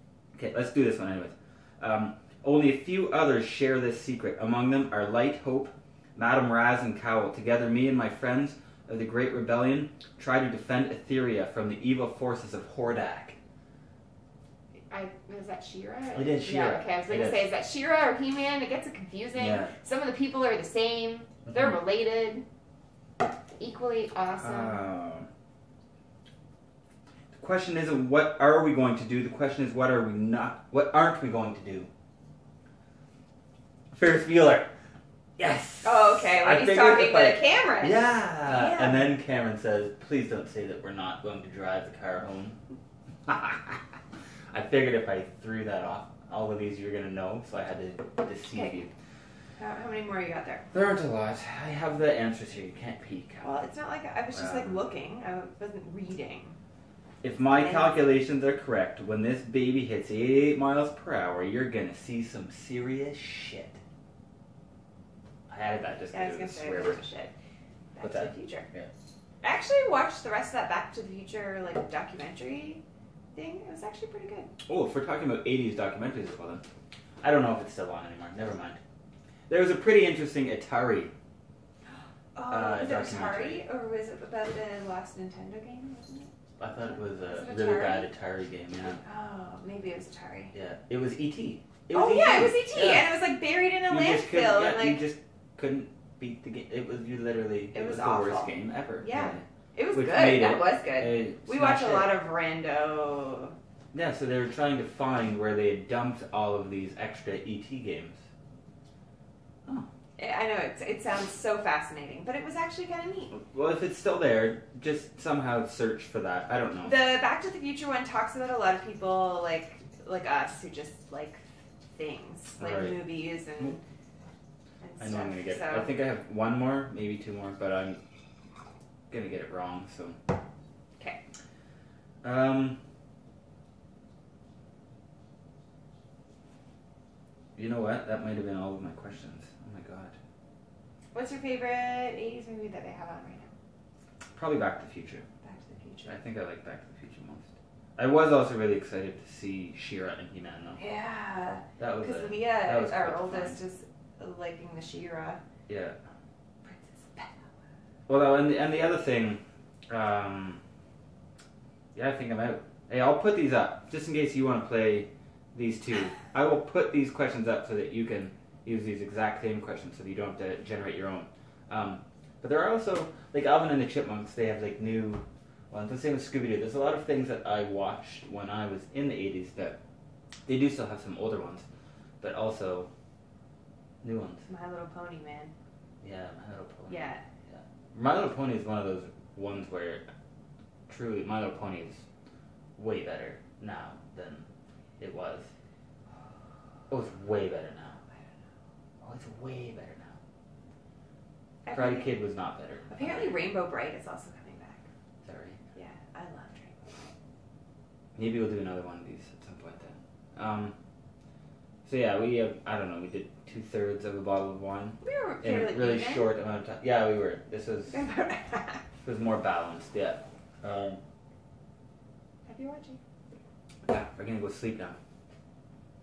Okay, let's do this one anyways. Um, only a few others share this secret. Among them are Light, Hope, Madame Razz, and Kowl. Together, me and my friends of the Great Rebellion try to defend Etheria from the evil forces of Hordak. I is that She-Ra? It is Yeah. She-Ra. Okay, I was gonna say is that She-Ra or He Man? It gets confusing. Yeah. Some of the people are the same. They're Mhm. related. Equally awesome. Um, the question isn't what are we going to do. The question is what are we not? What aren't we going to do? Ferris Bueller. Yes. oh, okay. I When he's talking if to I- Cameron. Yeah. Yeah. And then Cameron says, "Please don't say that we're not going to drive the car home." I figured if I threw that off, all of these you're gonna know, so I had to deceive Okay. you. How, how many more you got there? There aren't a lot. I have the answers here. You can't peek. Well, it's not like I was just like Um, looking. I wasn't reading. If my And- calculations are correct, when this baby hits 88 miles per hour, you're gonna see some serious shit. I added that just Yeah, I was gonna say swear bunch of shit. Back What's to that? the Future. Yeah. I actually watched the rest of that Back to the Future like documentary thing. It was actually pretty good. Oh, if we're talking about 80s documentaries as well, then. I don't know if it's still on anymore. Never mind. There was a pretty interesting Atari. Oh, Uh, was it documentary. Atari or was it about the last Nintendo game? Wasn't it? I thought it was a it really Atari? bad Atari game, yeah. Oh, maybe it was Atari. Yeah. It was E.T. It oh yeah, it was ET, and it was like buried in a You just couldn't- landfill, yeah, and you like just couldn't beat the game. It was you literally. It was the awful. worst game ever. Yeah. it was which good. That it was good. we smash watch a lot of rando. Yeah, so they were trying to find where they had dumped all of these extra ET games. Oh. I know it. It sounds so fascinating, but it was actually kind of neat. Well, if it's still there, just somehow search for that. I don't know. The Back to the Future one talks about a lot of people like like us who just like things, like Right. movies and I know I'm gonna get. so I think I have one more, maybe two more, but I'm gonna get it wrong. So. Okay. Um. You know what? That might have been all of my questions. Oh my god. what's your favorite '80s movie that they have on right now? Probably Back to the Future. Back to the Future. I think I like Back to the Future most. I was also really excited to see She-Ra and He-Man though. Yeah, That was because Leah, our oldest, is liking the She-Ra. yeah. Princess Bella. Well, and the, and the other thing, um, yeah, I think I'm out. Hey, I'll put these up just in case you want to play these two. I will put these questions up so that you can use these exact same questions so that you don't have to generate your own. Um, but there are also like Alvin and the Chipmunks. They have like new ones. The same with Scooby Doo. There's a lot of things that I watched when I was in the '80s that they do still have some older ones, but also new ones. My Little Pony, man. Yeah, My Little Pony. Yeah. yeah. My Little Pony is one of those ones where truly My Little Pony is way better now than it was. Oh, it's way better now. Oh, it's way better now. Karate Kid was not better. Apparently, Rainbow Brite is also coming back. Sorry. Yeah, I loved Rainbow. Maybe we'll do another one of these at some point then. Um, so yeah, we have, I don't know, we did two thirds of a bottle of wine We were in a really even. short amount of time. Yeah, we were. This was was more balanced. Yeah. Um, you watching? yeah, we're gonna go sleep now.